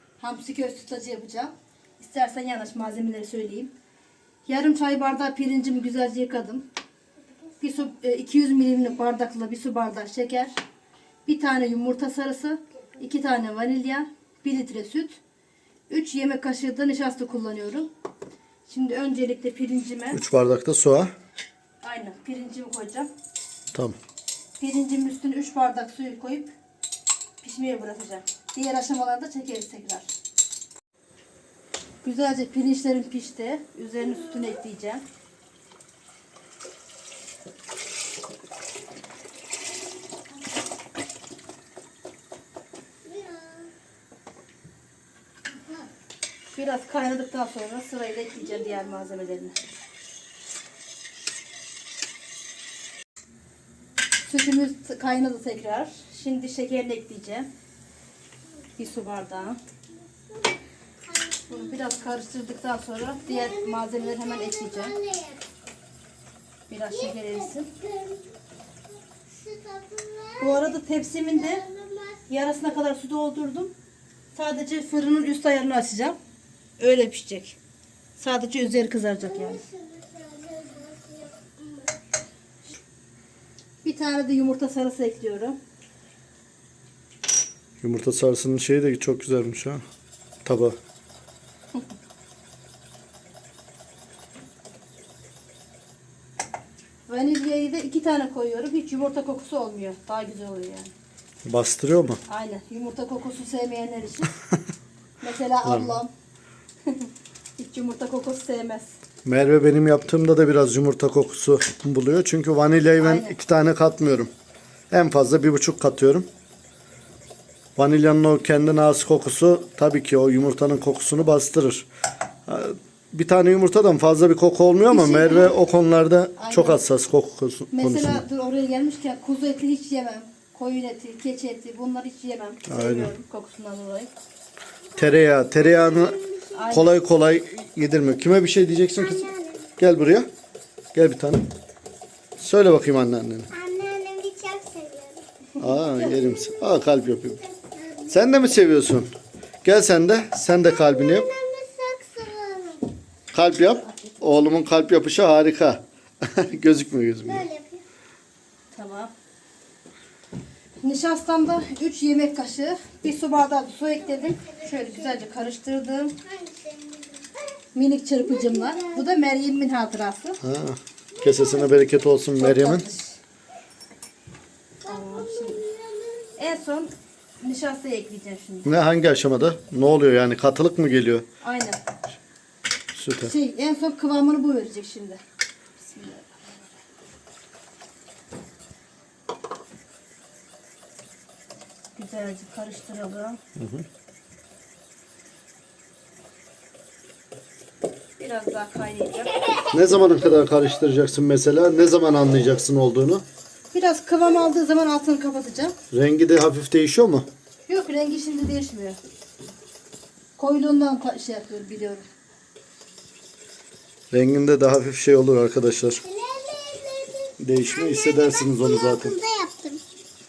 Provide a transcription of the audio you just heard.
hamsi köz tutacı yapacağım. İstersen yanlış malzemeleri söyleyeyim. Yarım çay bardağı pirincimi güzelce yıkadım. Bir su, e, 200 milimlik bardakla bir su bardağı şeker. Bir tane yumurta sarısı. iki tane vanilya. 1 litre süt. 3 yemek kaşığı da nişasta kullanıyorum. Şimdi öncelikle pirincime, 3 bardak da su ha. aynen pirincimi koyacağım. Tamam. Pirincimin üstüne 3 bardak suyu koyup pişmeye bırakacağım. Diğer aşamalarda çekeriz tekrar. Güzelce pirinçlerim pişti. Üzerine sütünü ekleyeceğim. Biraz kaynadıktan sonra sırayla ekleyeceğim diğer malzemelerini. Sütümüz kaynadı tekrar. Şimdi şekerini ekleyeceğim. Bir su bardağı. Bunu biraz karıştırdıktan sonra diğer malzemeleri hemen ekleyeceğim. Biraz şeker erisin. Bu arada tepsimin de yarısına kadar su doldurdum. Sadece fırının üst ayarını açacağım. Öyle pişecek. Sadece üzeri kızaracak yani. Bir tane de yumurta sarısı ekliyorum. Yumurta sarısının şeyi de çok güzelmiş ha. Taba. Vanilyayı da iki tane koyuyorum. Hiç yumurta kokusu olmuyor. Daha güzel oluyor yani. Bastırıyor mu? Aynen. Yumurta kokusu sevmeyenler için. Mesela ablam. Hiç yumurta kokusu sevmez. Merve benim yaptığımda da biraz yumurta kokusu buluyor. Çünkü vanilyayı ben Aynen. iki tane katmıyorum. En fazla bir buçuk katıyorum. Vanilyanın o kendine has kokusu tabii ki o yumurtanın kokusunu bastırır. Bir tane yumurtadan fazla bir koku olmuyor ama Bir şey Merve değil. o konularda Aynen. çok hassas koku konusu- konusunda. Mesela dur oraya gelmişken kuzu eti hiç yemem. Koyun eti, keçi eti bunları hiç yemem. Sevmiyorum kokusundan dolayı. Tereyağı, tereyağını kolay kolay yedirmiyor. Kime bir şey diyeceksin kızım? Gel buraya. Gel bir tane. Söyle bakayım anneannene. Anneannemi çok seviyorum. Aa yerim. Aa kalp yapıyorum. Sen de mi seviyorsun? Gel sen de. Sen de kalbini yap. Kalp yap. Oğlumun kalp yapışı harika. gözükmüyor gözükmüyor. Böyle yapıyor. Tamam. Nişastamda 3 yemek kaşığı, bir su bardağı su ekledim. Şöyle güzelce karıştırdım. Minik çırpıcımla. Bu da Meryem'in hatırası. Ha, kesesine bereket olsun Meryem'in. En son nişastayı ekleyeceğim şimdi. Ne hangi aşamada? Ne oluyor yani? Katılık mı geliyor? Aynen. Süper. Şey, en son kıvamını bu verecek şimdi. Bismillah. Güzelce karıştıralım. Biraz daha kaynayacak. Ne zamana kadar karıştıracaksın mesela? Ne zaman anlayacaksın olduğunu? Biraz kıvam aldığı zaman altını kapatacağım. Rengi de hafif değişiyor mu? Yok rengi şimdi değişmiyor. Koyduğundan ta- şey yapıyorum biliyorum. Renginde de hafif şey olur arkadaşlar. Değişme hissedersiniz onu zaten. Yaptım.